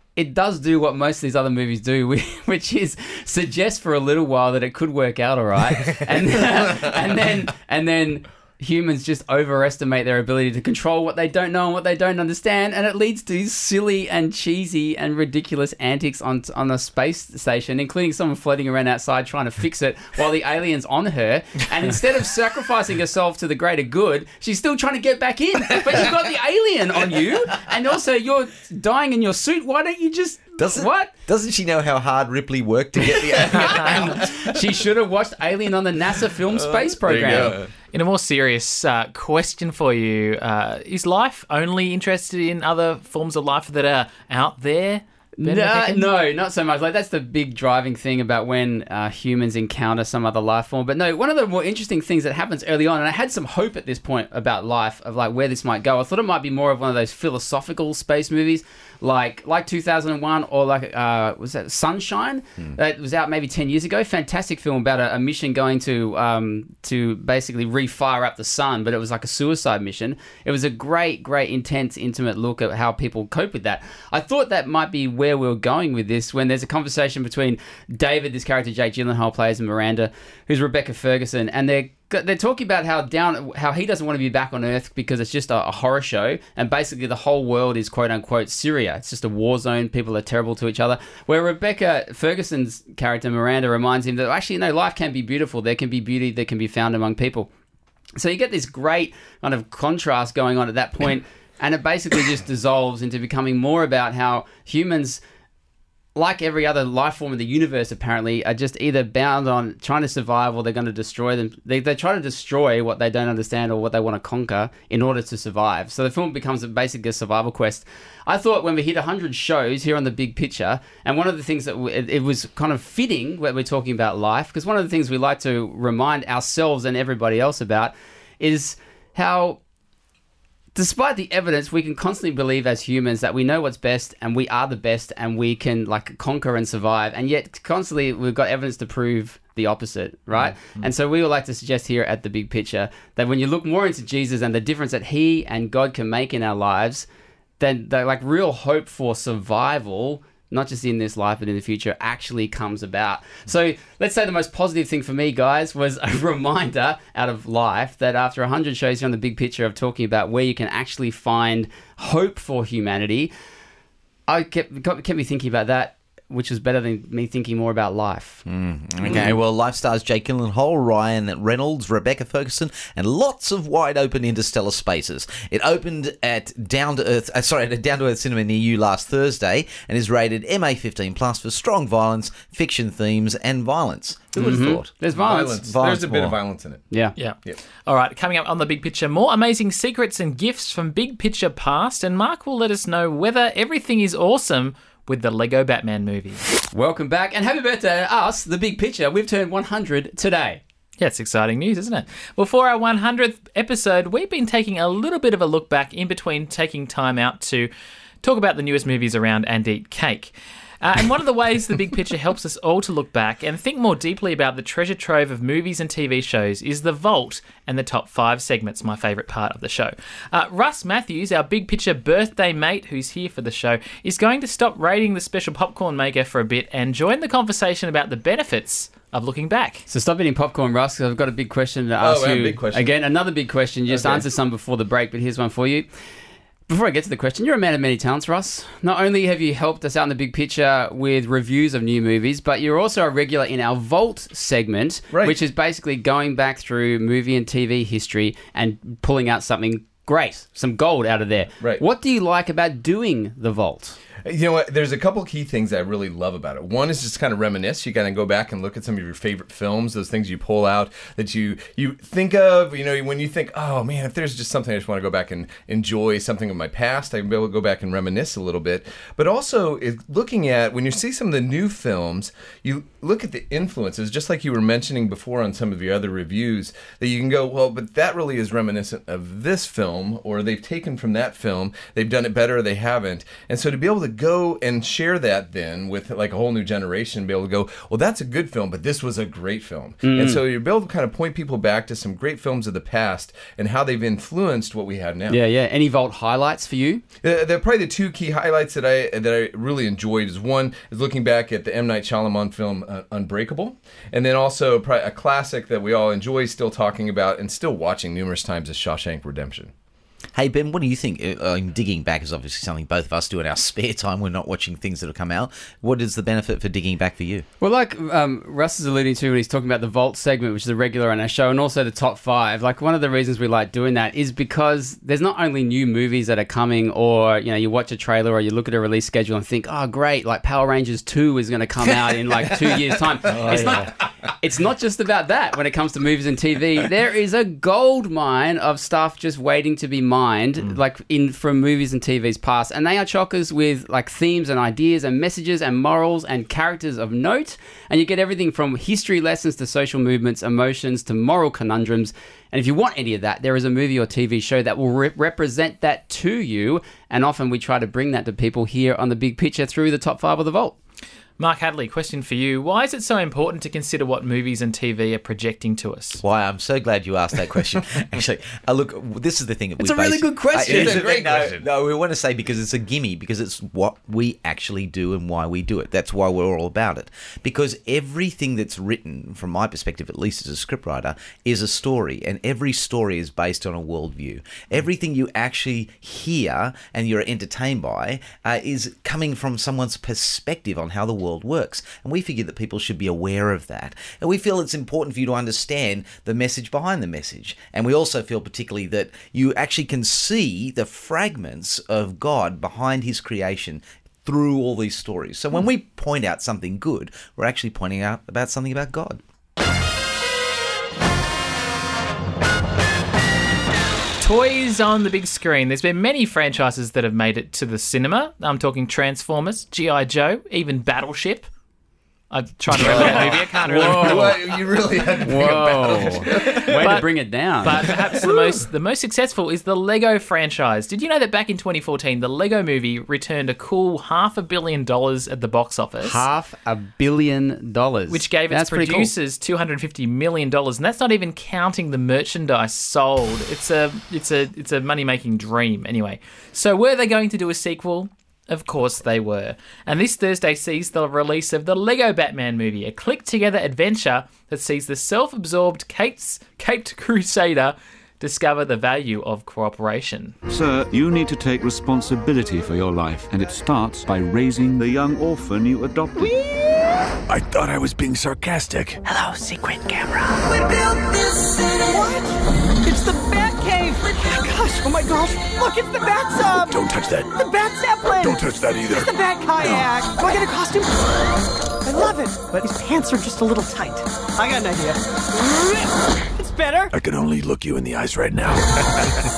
it does do what most of these other movies do, which is suggest for a little while that it could work out all right, and and then and then humans just overestimate their ability to control what they don't know and what they don't understand, and it leads to silly and cheesy and ridiculous antics on on a space station, including someone floating around outside trying to fix it while the alien's on her, and instead of sacrificing herself to the greater good, she's still trying to get back in, but you've got the alien on you, and also you're dying in your suit. Why don't you just Doesn't, what? Doesn't she know how hard Ripley worked to get the alien? she should have watched Alien on the NASA film space program. In a more serious uh, question for you, uh, is life only interested in other forms of life that are out there? Ben No, McEachen? no, not so much. Like that's the big driving thing about when uh, humans encounter some other life form. But no, one of the more interesting things that happens early on, and I had some hope at this point about life of like where this might go. I thought it might be more of one of those philosophical space movies, like like 2001 or like uh, was that Sunshine? That was out maybe 10 years ago. Fantastic film about a, a mission going to um, to basically refire up the sun, but it was like a suicide mission. It was a great, great, intense, intimate look at how people cope with that. I thought that might be where we were going with this when there's a conversation between David, this character Jake Gyllenhaal plays, and Miranda, who's Rebecca Ferguson, and they're they're talking about how down how he doesn't want to be back on Earth because it's just a, a horror show, and basically the whole world is quote unquote Syria. It's just a war zone. People are terrible to each other. Where Rebecca Ferguson's character Miranda reminds him that actually no, life can be beautiful. There can be beauty that can be found among people. So you get this great kind of contrast going on at that point, and it basically just dissolves into becoming more about how humans like every other life form in the universe, apparently, are just either bound on trying to survive or they're going to destroy them. They, they try to destroy what they don't understand or what they want to conquer in order to survive. So the film becomes basically a survival quest. I thought when we hit 100 shows here on the big picture, and one of the things that w- it, it was kind of fitting when we're talking about life, because one of the things we like to remind ourselves and everybody else about is how despite the evidence, we can constantly believe as humans that we know what's best and we are the best and we can like conquer and survive. And yet, constantly, we've got evidence to prove the opposite, right? Mm-hmm. Mm-hmm. And so, we would like to suggest here at the big picture that when you look more into Jesus and the difference that He and God can make in our lives, then the like real hope for survival. Not just in this life, but in the future, actually comes about. So let's say the most positive thing for me, guys, was a reminder out of life that after 100 shows here on the big picture of talking about where you can actually find hope for humanity, I kept, kept me thinking about that, which was better than me thinking more about life. Okay, well, Life stars Jake Gyllenhaal, Ryan Reynolds, Rebecca Ferguson, and lots of wide open interstellar spaces. It opened at Down to Earth, uh, sorry, at a Down to Earth cinema near you last Thursday, and is rated MA15 plus for strong violence, fiction themes, and violence. Who would have thought? There's violence. Violence. Violence There's a bit more. of violence in it. Yeah. Yeah. Yep. All right, coming up on the big picture, more amazing secrets and gifts from Big Picture Past, and Mark will let us know whether everything is awesome with the Lego Batman movie. Welcome back and happy birthday to us, the big picture. We've turned 100 today. Yeah, it's exciting news, isn't it? Well, for our 100th episode, we've been taking a little bit of a look back in between taking time out to talk about the newest movies around and eat cake. Uh, and one of the ways the big picture helps us all to look back and think more deeply about the treasure trove of movies and TV shows is the Vault and the top five segments, my favourite part of the show. Uh, Russ Matthews, our big picture birthday mate who's here for the show, is going to stop raiding the special popcorn maker for a bit and join the conversation about the benefits of looking back. So stop eating popcorn, Russ. 'cause I've got a big question to ask man, you. big question. Again, another big question. You just Okay. answered some before the break, but here's one for you. Before I get to the question, you're a man of many talents, Russ. Not only have you helped us out in the big picture with reviews of new movies, but you're also a regular in our Vault segment, Right. which is basically going back through movie and TV history and pulling out something great, some gold out of there. Right. What do you like about doing the Vault? You know what? There's a couple key things I really love about it. One is just kind of reminisce. You kind of go back and look at some of your favorite films, those things you pull out that you you think of. You know, when you think, oh man, if there's just something I just want to go back and enjoy something of my past, I can be able to go back and reminisce a little bit. But also, looking at when you see some of the new films, you look at the influences, just like you were mentioning before on some of your other reviews, that you can go, well, but that really is reminiscent of this film, or they've taken from that film, they've done it better, or they haven't. And so to be able to go and share that then with like a whole new generation, be able to go, well, that's a good film, but this was a great film. And so you're able to kind of point people back to some great films of the past and how they've influenced what we have now. Yeah, yeah. Any Vault highlights for you? Uh, they're probably the two key highlights that I that I really enjoyed. Is one is looking back at the M Night Shyamalan film uh, Unbreakable, and then also probably a classic that we all enjoy still talking about and still watching numerous times is Shawshank Redemption. Hey Ben, what do you think? Uh, um, digging back is obviously something both of us do in our spare time. We're not watching things that have come out. What is the benefit for digging back for you? Well, like um, Russ is alluding to when he's talking about the Vault segment, which is a regular on our show, and also the top five. Like one of the reasons we like doing that is because there's not only new movies that are coming, or you know, you watch a trailer or you look at a release schedule and think, oh, great, like Power Rangers Two is going to come out in like two years' time. it's not. It's not just about that when it comes to movies and TV. There is a gold mine of stuff just waiting to be mined, mm. like in from movies and TV's past, and they are chockers with like themes and ideas and messages and morals and characters of note. And you get everything from history lessons to social movements, emotions to moral conundrums. And if you want any of that, there is a movie or TV show that will re- represent that to you. And often we try to bring that to people here on the big picture through the top five of the vault. Mark Hadley, question for you. Why is it so important to consider what movies and TV are projecting to us? Why, I'm so glad you asked that question. Actually, uh, look, this is the thing that It's we a really good question. Uh, it is It's a great no, question. No, we want to say because it's a gimme, because it's what we actually do and why we do it. That's why we're all about it. Because everything that's written, from my perspective, at least as a scriptwriter, is a story, and every story is based on a worldview. Everything you actually hear and you're entertained by uh, is coming from someone's perspective on how the world works. And we figure that people should be aware of that. And we feel it's important for you to understand the message behind the message. And we also feel particularly that you actually can see the fragments of God behind his creation through all these stories. So when hmm. we point out something good, we're actually pointing out about something about God. Toys on the big screen. There's been many franchises that have made it to the cinema. I'm talking Transformers, G.I. Joe, even Battleship. I'm trying to remember that movie. I can't remember. What? You really had to think Whoa. about it. Way But- to bring it down. But perhaps the most the most successful is the Lego franchise. Did you know that back in 2014, the Lego movie returned a cool half a billion dollars at the box office? Half a billion dollars. which gave its That's pretty cool. producers two hundred fifty million dollars, and that's not even counting the merchandise sold. It's a it's a it's a money making dream anyway. So were they going to do a sequel? Of course they were. And this Thursday sees the release of the Lego Batman movie, a click together adventure that sees the self absorbed Kate's, Caped Crusader discover the value of cooperation. Sir, you need to take responsibility for your life, and it starts by raising the young orphan you adopted. I thought I was being sarcastic. Hello, secret camera. We built this city. What? Gosh, oh my gosh. Look, it's the Bat Sub. Don't touch that. The Bat Zeppelin. Don't touch that either. It's the Bat Kayak. Do I get a costume? I love it, but his pants are just a little tight. I got an idea. It's better. I can only look you in the eyes right now.